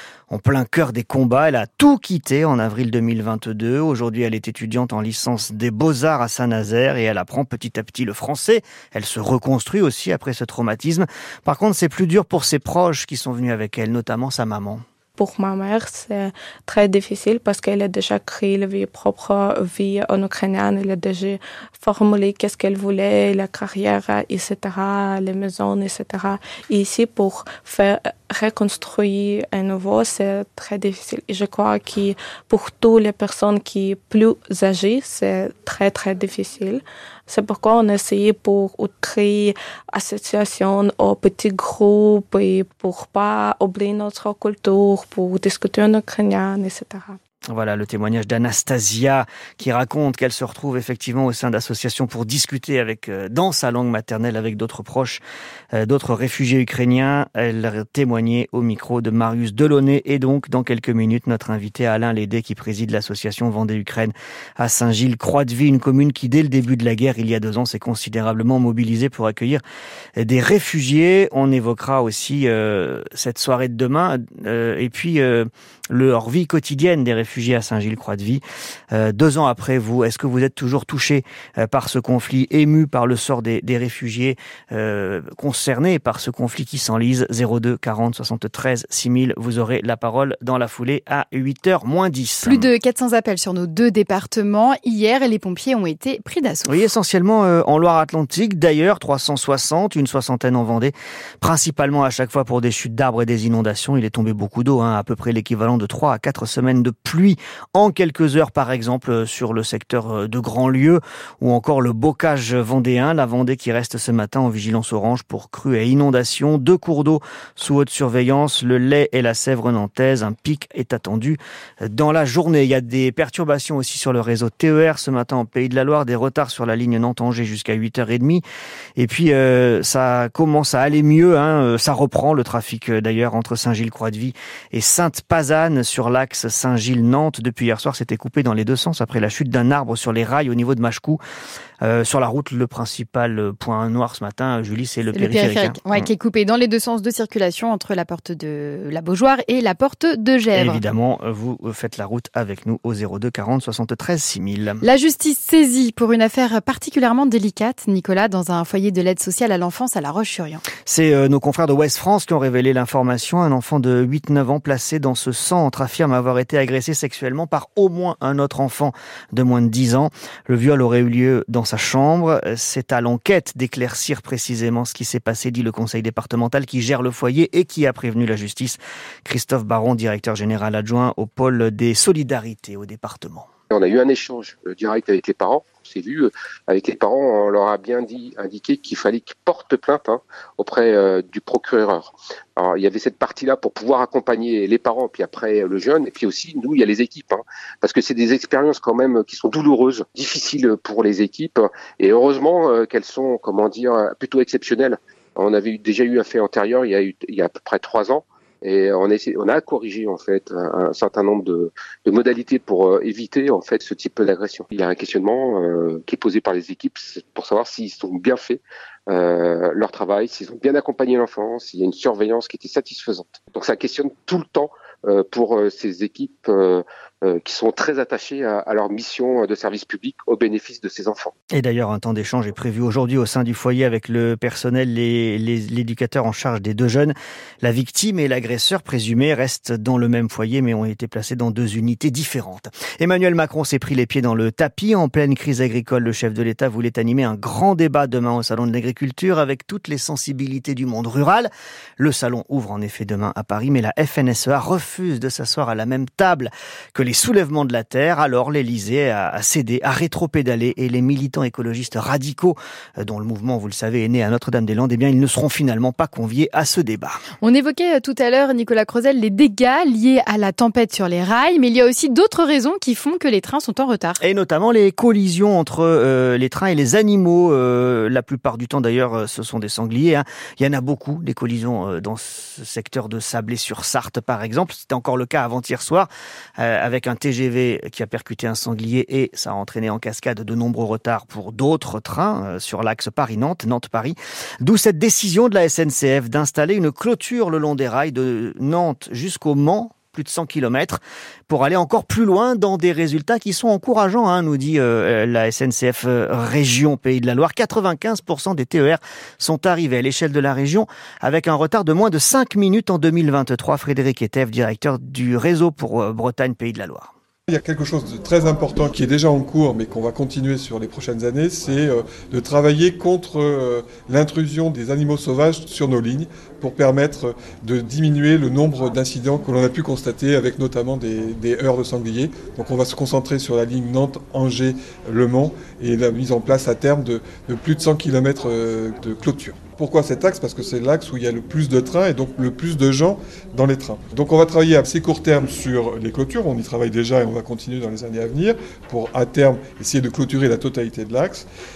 en plein cœur des combats. Elle a tout quitté en avril 2022. Aujourd'hui, elle est étudiante en licence des beaux-arts à Saint-Nazaire et elle apprend petit à petit le français. Elle se reconstruit aussi après ce traumatisme. Par contre, c'est plus dur pour ses proches qui sont venus avec elle, notamment sa maman pour ma mère, c'est très difficile parce qu'elle a déjà créé la vie propre vie en ukrainienne. Elle a déjà formulé qu'est-ce qu'elle voulait, la carrière, etc., les maisons, etc. Et ici, pour faire reconstruire à nouveau, c'est très difficile. Et je crois que pour toutes les personnes qui plus âgées, c'est très, très difficile. C'est pourquoi on a pour créer association aux petits groupes et pour pas oublier notre culture, pour discuter en ukrainien, etc. Voilà le témoignage d'Anastasia qui raconte qu'elle se retrouve effectivement au sein d'associations pour discuter avec euh, dans sa langue maternelle avec d'autres proches, euh, d'autres réfugiés ukrainiens. Elle a témoigné au micro de Marius Delaunay et donc dans quelques minutes notre invité Alain Lédé qui préside l'association Vendée Ukraine à Saint-Gilles Croix-de-Vie, une commune qui dès le début de la guerre il y a deux ans s'est considérablement mobilisée pour accueillir des réfugiés. On évoquera aussi euh, cette soirée de demain et puis leur vie quotidienne des réfugiés à Saint-Gilles-Croix-de-Vie. Euh, deux ans après vous, est-ce que vous êtes toujours touché euh, par ce conflit, ému par le sort des, des réfugiés euh, concernés par ce conflit qui s'enlise? 02 40 73 6000 Vous aurez la parole dans la foulée à 8h moins 10. Plus de 400 appels sur nos deux départements. Hier, les pompiers ont été pris d'assaut. Oui, essentiellement euh, en Loire-Atlantique. D'ailleurs, 360, une soixantaine en Vendée. Principalement à chaque fois pour des chutes d'arbres et des inondations. Il est tombé beaucoup d'eau, hein, à peu près l'équivalent de 3 à 4 semaines de pluie en quelques heures, par exemple, euh, sur le secteur euh, de Grandlieu ou encore le bocage vendéen, la Vendée qui reste ce matin en vigilance orange pour crues et inondations. Deux cours d'eau sous haute surveillance, le lait et la Sèvre nantaise. Un pic est attendu dans la journée. Il y a des perturbations aussi sur le réseau TER ce matin en Pays de la Loire, des retards sur la ligne Nantes-Angers jusqu'à 8h30. Et puis, euh, ça commence à aller mieux. Hein. Ça reprend le trafic d'ailleurs entre Saint-Gilles-Croix-de-Vie et Sainte-Pazanne sur l'axe Saint-Gilles-Nantes. Depuis hier soir, c'était coupé dans les deux sens après la chute d'un arbre sur les rails au niveau de Machecou. Euh, sur la route, le principal point noir ce matin, Julie, c'est le, périphérique. Hein. Ouais, qui est coupé dans les deux sens de circulation entre la porte de la Beaujoire et la porte de Gèvres. évidemment, vous faites la route avec nous au 02 40 73 6000. La justice saisie pour une affaire particulièrement délicate, Nicolas, dans un foyer de l'aide sociale à l'enfance à La Roche-sur-Yon. C'est euh, nos confrères de West France qui ont révélé l'information. Un enfant de 8-9 ans placé dans ce centre affirme avoir été agressé sexuellement par au moins un autre enfant de moins de 10 ans. Le viol aurait eu lieu dans sa chambre. C'est à l'enquête d'éclaircir précisément ce qui s'est passé, dit le conseil départemental qui gère le foyer et qui a prévenu la justice. Christophe Baron, directeur général adjoint au pôle des solidarités au département. On a eu un échange euh, direct avec les parents. S'est vu euh, avec les parents. On leur a bien dit, indiqué qu'il fallait qu'ils portent plainte hein, auprès euh, du procureur. Alors, il y avait cette partie-là pour pouvoir accompagner les parents, puis après le jeune, et puis aussi nous, il y a les équipes, hein, parce que c'est des expériences quand même qui sont douloureuses, difficiles pour les équipes, et heureusement qu'elles sont, comment dire, plutôt exceptionnelles. On avait déjà eu un fait antérieur il y a à peu près trois ans et on a, on a corrigé en fait un, certain nombre de, de modalités pour euh, éviter en fait ce type d'agression. Il y a un questionnement euh, qui est posé par les équipes pour savoir s'ils sont bien faits euh, leur travail, s'ils ont bien accompagné l'enfant, s'il y a une surveillance qui était satisfaisante. Donc ça questionne tout le temps euh, pour euh, ces équipes euh, qui sont très attachés à, à, leur mission de service public au bénéfice de ces enfants. Et d'ailleurs, un temps d'échange est prévu aujourd'hui au sein du foyer avec le personnel et l'éducateur en charge des deux jeunes. La victime et l'agresseur présumé restent dans le même foyer mais ont été placés dans deux unités différentes. Emmanuel Macron s'est pris les pieds dans le tapis. En pleine crise agricole, le chef de l'État voulait animer un grand débat demain au Salon de l'Agriculture avec toutes les sensibilités du monde rural. Le salon ouvre en effet demain à Paris, mais la FNSEA refuse de s'asseoir à la même table que les les soulèvements de la terre. Alors l'Elysée a, cédé, a rétro-pédalé et les militants écologistes radicaux, euh, dont le mouvement, vous le savez, est né à Notre-Dame-des-Landes, eh bien, ils ne seront finalement pas conviés à ce débat. On évoquait euh, tout à l'heure, Nicolas Crozel, les dégâts liés à la tempête sur les rails, mais il y a aussi d'autres raisons qui font que les trains sont en retard. Et notamment les collisions entre euh, les trains et les animaux. la plupart du temps, d'ailleurs, ce sont des sangliers. Hein. Il y en a beaucoup, des collisions dans ce secteur de Sablé-sur-Sarthe, par exemple. C'était encore le cas avant-hier soir, avec un TGV qui a percuté un sanglier et ça a entraîné en cascade de nombreux retards pour d'autres trains sur l'axe Paris-Nantes, Nantes-Paris. D'où cette décision de la SNCF d'installer une clôture le long des rails de Nantes jusqu'au Mans plus de 100 km pour aller encore plus loin dans des résultats qui sont encourageants, hein, nous dit euh, la SNCF euh, Région Pays de la Loire. 95% des TER sont arrivés à l'échelle de la région avec un retard de moins de 5 minutes en 2023. Frédéric Etef, directeur du réseau pour euh, Bretagne Pays de la Loire. Il y a quelque chose de très important qui est déjà en cours, mais qu'on va continuer sur les prochaines années, c'est euh, de travailler contre euh, l'intrusion des animaux sauvages sur nos lignes pour permettre de diminuer le nombre d'incidents que l'on a pu constater avec notamment des, heures de sangliers. Donc on va se concentrer sur la ligne Nantes-Angers-Le Mans et la mise en place à terme de, de plus de 100 km euh, de clôture. Pourquoi cet axe? Parce que c'est l'axe où il y a le plus de trains et donc le plus de gens dans les trains. Donc on va travailler à assez court terme sur les clôtures, on y travaille déjà et on va continuer dans les années à venir pour à terme essayer de clôturer la totalité de l'axe.